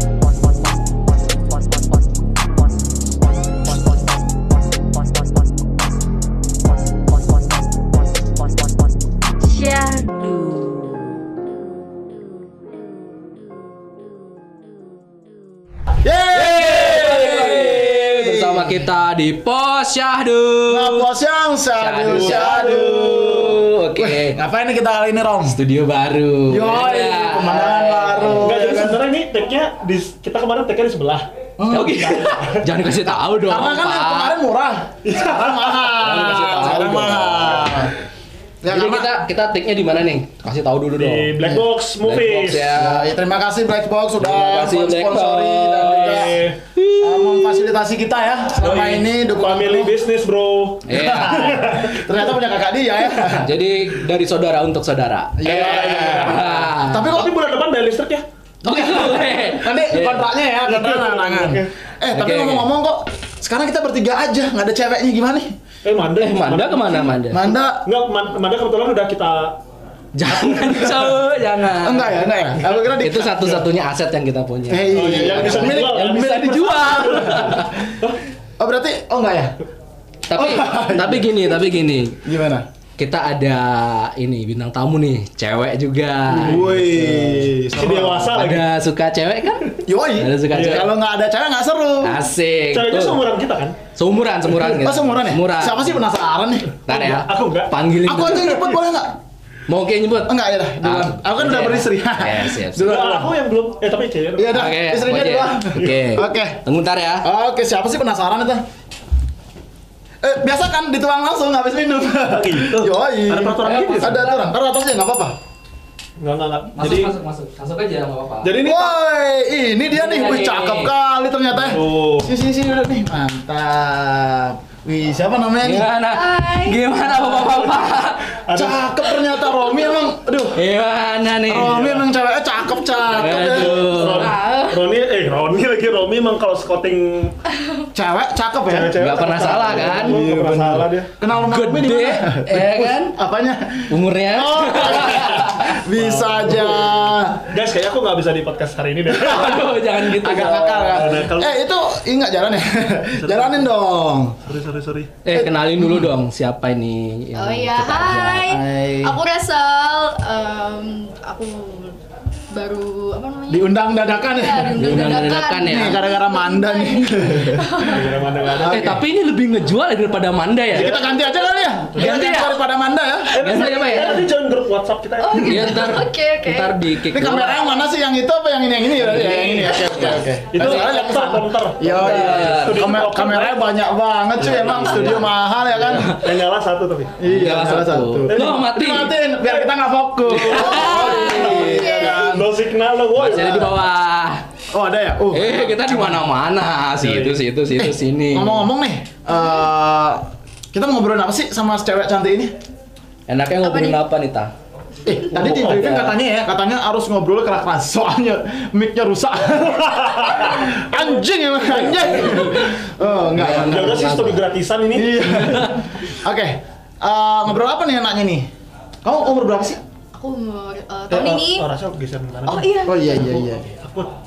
Syahdu. Yeay! Bersama kita di Pos Syahdu. Ngapos yang sadu sadu. Oke. Ngapain nih kita kali ini Rom? Iya. Studio baru. Yoi, Ya. pemandangan baru. Enggak ya jadi iya. kan? sebenarnya ini tag-nya di kita kemarin tag-nya di sebelah. Oh, gitu. Jangan kasih tahu dong. Karena kan yang Pak. kemarin murah, sekarang mahal. Jangan kasih tahu Sekarang dong. mahal. Ya, Jadi karena- kita kita take-nya di mana nih? Kasih tahu dulu dong. Di Black Box Movies. Iya. Black Box ya. Ya, ya, terima kasih Blackbox sudah Terima kasih, mensponsori Black dan juga Eh, uh, memfasilitasi kita ya selama doi. ini dukungan family business, Bro. Iya. Ternyata punya kakak dia ya. Jadi dari saudara untuk saudara. Iya. Ah. Tapi kok Tapi bulan depan bayar listrik ya? Oke. Nanti Iya. kontraknya ya, kontraknya larangan. Oke. Eh, tapi Oke, oke. ngomong-ngomong kok sekarang kita bertiga aja, nggak ada ceweknya gimana nih? Eh, Manda. Eh, Manda kemana Manda? Manda Enggak, Man- Manda kebetulan udah kita Jangan cowok, jangan. enggak ya, enggak ya. Aku kira di Iya. Itu satu-satunya aset yang kita punya. Hei, Oh, iya, yang bisa milik- dijual, yang kan? bisa dijual. Eh, oh, berarti oh enggak ya? Tapi Oh. tapi gini, tapi gini. Gimana? Kita ada ini bintang tamu nih, cewek juga. Woi, si dewasa lagi. Ada suka cewek kan? Yoi. Ada suka Iya. cewek. Kalau nggak ada cewek nggak seru. Asik. Ceweknya tuh. seumuran kita kan? Seumuran, seumuran. gitu. Pas umuran ya? Seumuran. Siapa sih penasaran nih? Ntar ya. Aku enggak. Panggilin. Aku aja yang nyebut boleh nggak? Mau kayak nyebut. Enggak ya dah. duluan. Ah, Aku kan oke. udah beristri. Iya, siap, siap. Duluan. Enggak, aku yang belum. Eh, tapi ceweknya. Iya dah, Oke, istrinya Oke. duluan. Oke. Oke. Tunggu ntar ya. Oke, siapa sih penasaran itu? Eh, biasa kan dituang langsung habis minum. gitu. Yoi. Ada peraturan gitu ya? Ada aturan. Ntar atasnya nggak apa-apa. Enggak, enggak, enggak. Jadi masuk, masuk aja nggak apa-apa. jadi ini Woi, ini dia nih. Ini Wih, dia cakep nih. kali ternyata. ya. Tuh. Sini sini sini duduk nih. Mantap. Wih, siapa namanya nih? Gimana? Gimana bapak-bapak? ada Cakep ternyata Romi emang. Aduh. Gimana nih? Romi emang ceweknya cakep-cakep ya. Iya. Aduh. Ron- Ah. Roni eh Roni lagi Romi emang kalau scouting Cewek cakep ya. cewek-cewek Nggak pernah salah, kan? Enggak pernah salah dia. Kenal sama Romi di Gede, mana? ya kan? Apanya? Umurnya? Oh. Bisa aja. Guys, kayaknya aku nggak bisa di podcast hari ini deh. Aduh, jangan gitu. Agak dong. nakal ya. Nakal. Eh, itu ingat jalan ya. Jalanin dong. sorry, sorry, sorry. Eh kenalin dulu dong siapa ini yang Oh iya, kita ajak. hai. Hai. Aku Rasel. Em, aku baru apa namanya? Diundang dadakan ya. Ya, Iya, Diundang dadakan ya. Nih, gara-gara Manda nih. Gara-gara mana nggak ada. Eh tapi ini lebih ngejual daripada Manda ya. Kita ganti aja kali ya. Ganti ya? daripada Manda ya. Ganti apa ya? Eh, nanti join grup WhatsApp kita ya. Oh gitu. Iya ntar, Oke, oke. ntar di kick. Iya, Ini kamera yang mana sih? Yang itu apa yang ini? Yang ini ya? Ya, Yang ini. Oke, oke, oke. Itu Nah, soalnya yang komputer, kesana. komputer. Yo, Iya, iya. yo. Kamer- kameranya banyak banget cuy emang studio mahal ya kan. Yang nyala satu tapi. Iya, salah satu. Loh mati. Dimatiin biar kita nggak fokus. Iya kan. No signal lo, woi. Ya Jadi di bawah. Oh ada ya? Oh. Eh kita di mana-mana. Situ situ situ sini. Eh, Ngomong-ngomong nih, eh kita ngobrolin apa sih sama cewek cantik ini? Enaknya ngobrolin apa nih ta? Eh, tadi di briefing katanya ya, katanya harus ngobrol keras-keras soalnya mic-nya rusak. anjing emang anjing. Oh, enggak. enggak. Ya udah sih studi gratisan ini. Iya. Oke. Eh, ngobrol apa nih enaknya nih? Kamu umur berapa sih? Aku umur eh, Eh, tahun oh, ini. Oh, rasanya aku geser kemana? Oh iya. Oh iya iya iya. Aku